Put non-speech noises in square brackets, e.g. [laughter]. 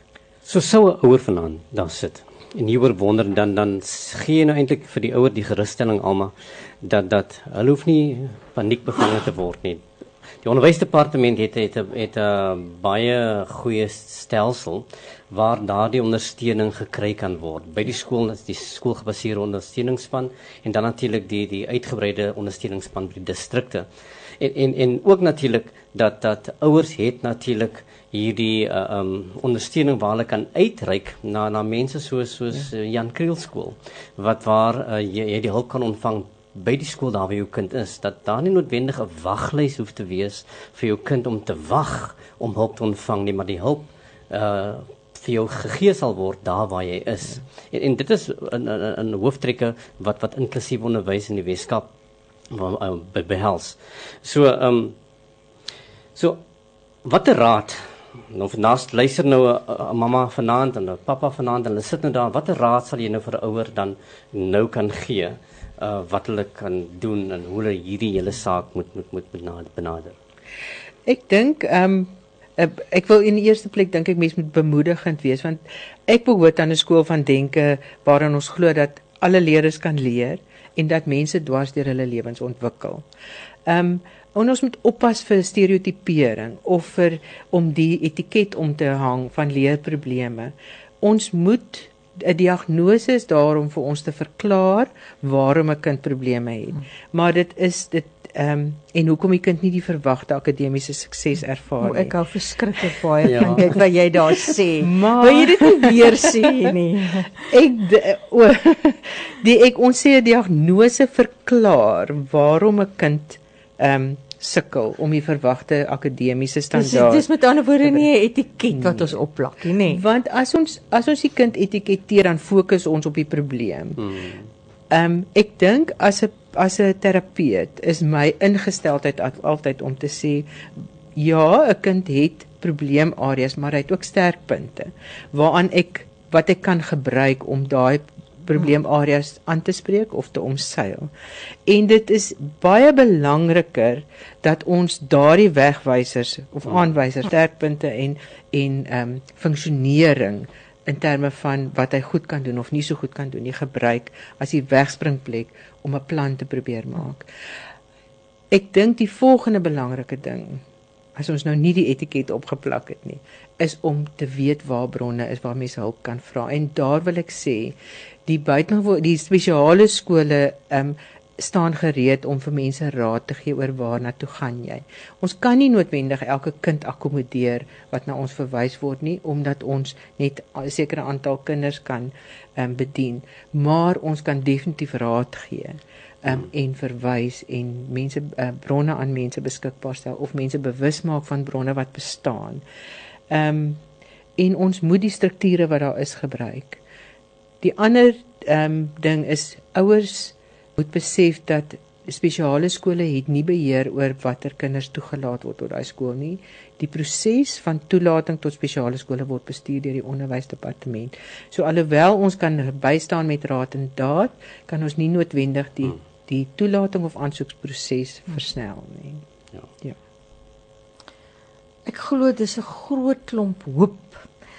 So sou 'n ouer vanaand daar sit en hieroor wonder dan dan gee jy nou eintlik vir die ouer die gerusstelling almal dat dat hulle hoef nie paniekbevange te word nie. Die onderwysdepartement het het het 'n baie goeie stelsel waar daardie ondersteuning gekry kan word. By die skool is die skoolgebaseerde ondersteuningsspan en dan natuurlik die die uitgebreide ondersteuningsspan by die distrikte. En en en ook natuurlik dat dat ouers het natuurlik hierdie uh, um ondersteuning waar hulle kan uitreik na na mense soos soos ja. uh, Jan Kriel skool wat waar uh, jy, jy die hulp kan ontvang by die skool daar waar jou kind is dat daar nie noodwendig 'n waglys hoef te wees vir jou kind om te wag om hulp te ontvang nie maar die hulp uh vir jou gegee sal word daar waar jy is. En, en dit is 'n 'n 'n hooftrekke wat wat inklusiewe onderwys in die Weskaap behels. So ehm um, so watter raad nou vanaand luister nou 'n mamma vanaand en 'n pappa vanaand en hulle sit nou daar. Watter raad sal jy nou vir 'n ouer dan nou kan gee? Uh wat hulle kan doen en hoe hulle hierdie hele saak moet moet moet benader. Ek dink ehm um, ek wil in die eerste plek dink ek mense moet bemoedigend wees want ek behoort aan 'n skool van denke waarin ons glo dat alle leerders kan leer en dat mense dwars deur hulle lewens ontwikkel. Ehm um, En ons moet oppas vir stereotipering of vir om die etiket om te hang van leerprobleme. Ons moet 'n diagnose is daarom vir ons te verklaar waarom 'n kind probleme het. Maar dit is dit ehm um, en hoekom die kind nie die verwagte akademiese sukses ervaar nie. Ek hou verskriklik baie ja. van dit wat jy daar [laughs] sê. Maar wil jy dit nie weer sê nie? [laughs] ek o [laughs] die ek ons sê 'n diagnose verklaar waarom 'n kind ehm um, sukkel om die verwagte akademiese standaard. Dis dis met ander woorde nie 'n etiket wat ons opplak nie, nê. Want as ons as ons die kind etiketeer dan fokus ons op die probleem. Hmm. Ehm um, ek dink as 'n as 'n terapeut is my ingesteldheid altyd om te sê ja, 'n kind het probleemareas, maar hy het ook sterkpunte waaraan ek wat ek kan gebruik om daai probleemareas aan te spreek of te omseil. En dit is baie belangriker dat ons daardie wegwysers of aanwysers, sterkpunte en en ehm um, funksionering in terme van wat hy goed kan doen of nie so goed kan doen nie gebruik as die wegspringplek om 'n plan te probeer maak. Ek dink die volgende belangrike ding as ons nou nie die etiket opgeplak het nie, is om te weet waar bronne is waar mense hulp kan vra. En daar wil ek sê, die buitengewoon die spesiale skole um, staan gereed om vir mense raad te gee oor waarna toe gaan jy. Ons kan nie noodwendig elke kind akkommodeer wat na ons verwys word nie omdat ons net 'n sekere aantal kinders kan um, bedien, maar ons kan definitief raad gee um, en verwys en mense uh, bronne aan mense beskikbaar stel of mense bewus maak van bronne wat bestaan. Ehm um, en ons moet die strukture wat daar is gebruik. Die ander ehm um, ding is ouers moet besef dat spesiale skole het nie beheer oor watter kinders toegelaat word tot daai skool nie. Die proses van toelating tot spesiale skole word bestuur deur die onderwysdepartement. So alhoewel ons kan bystaan met raad en daad, kan ons nie noodwendig die hmm die toelating of aansoekproses versnel nie. Ja. Ja. Ek glo dis 'n groot klomp hoop